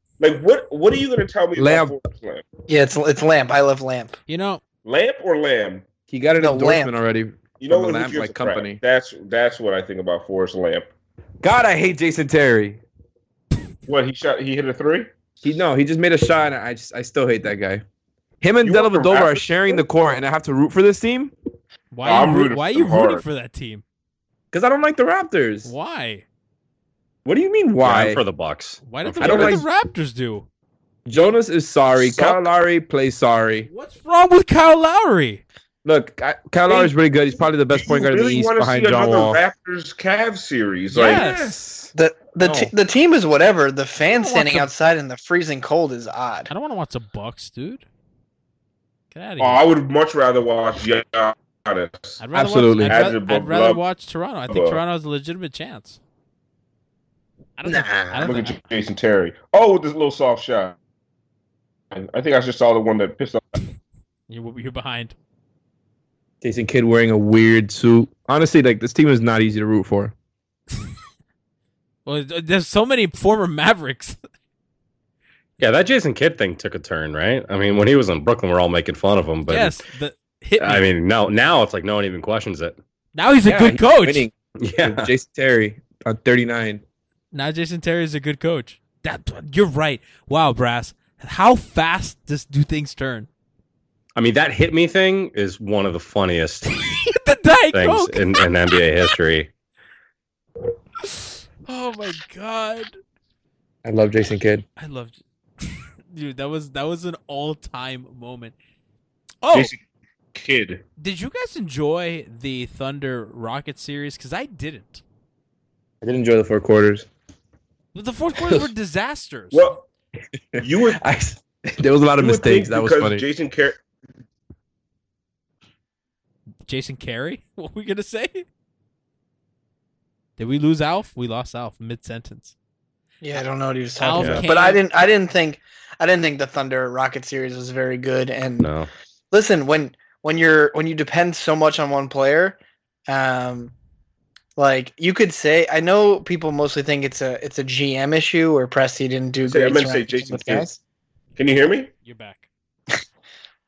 Like what? What are you going to tell me Lamb. about Forrest Lamb? Yeah, it's it's Lamp. I love Lamp. You know, Lamp or Lamb? He got an No, endorsement Lamp. already. You know from what? the Lamp like company. That's that's what I think about Forrest Lamb. God, I hate Jason Terry. What he shot? He hit a three. He no, he just made a shot. And I just, I still hate that guy. Him and You want the Dellavedova are Raptors? sharing the court, and I have to root for this team Why are I'm you, root- rooting why are for you them rooting hard. for that team? because I don't like the Raptors. Why? What do you mean? Why Why? for the Bucks? Why did the, I don't what did like the Raptors do? Jonas is sorry. Kyle Lowry plays sorry. What's wrong with Kyle Lowry? Look, Ky- Kyle Lowry's really good. He's probably the best point You guard really in the East want to see behind John another Wall. Raptors Cavs series? Like Yes. The the t- the team is whatever. The fan want standing the- outside in the freezing cold is odd. I don't want to watch the Bucks, dude. Get out of Oh, here. I would much rather watch Giannis. I'd rather Watch, I'd, rather, I'd rather watch Toronto. I think Toronto has a legitimate chance. I don't know. I don't Look think, at Jason Terry. Oh, with this little soft shot. I think I just saw the one that pissed off. you're, you're behind. Jason Kidd wearing a weird suit. Honestly, like this team is not easy to root for. Well, th- there's so many former Mavericks. Yeah, that Jason Kidd thing took a turn, right? I mean, when he was in Brooklyn, we're all making fun of him, but yes, the, hit me. I mean, now now it's like no one even questions it. now he's a Yeah, good he's coach. winning. Yeah. Jason Terry on 39. Now Jason Terry is a good coach. That you're right. Wow, Brass, how fast does do things turn? I mean, that hit me thing is one of the funniest The Diet things Coke. in, in NBA history. Oh my god, I love Jason Kidd. I loved it. dude. That was that was an all time moment. Oh, Jason Kidd. did you guys enjoy the Thunder Rocket series? Because I didn't. I did enjoy the four quarters. The fourth quarters were disasters. Well, you would. I, there was a lot of you would mistakes. think That was because funny. Jason Car- Jason Carey? What were we gonna say? Did we lose Alf? We lost Alf mid sentence. Yeah, I don't know what he was Al talking about. Kane- But I didn't I didn't think I didn't think the Thunder Rocket series was very good and No. listen, when when you're when you depend so much on one player, um like you could say I know people mostly think it's a it's a GM issue or Presti didn't do Say, I great meant to say surroundings Jason with Kidd. guys. Can you hear me? You're back.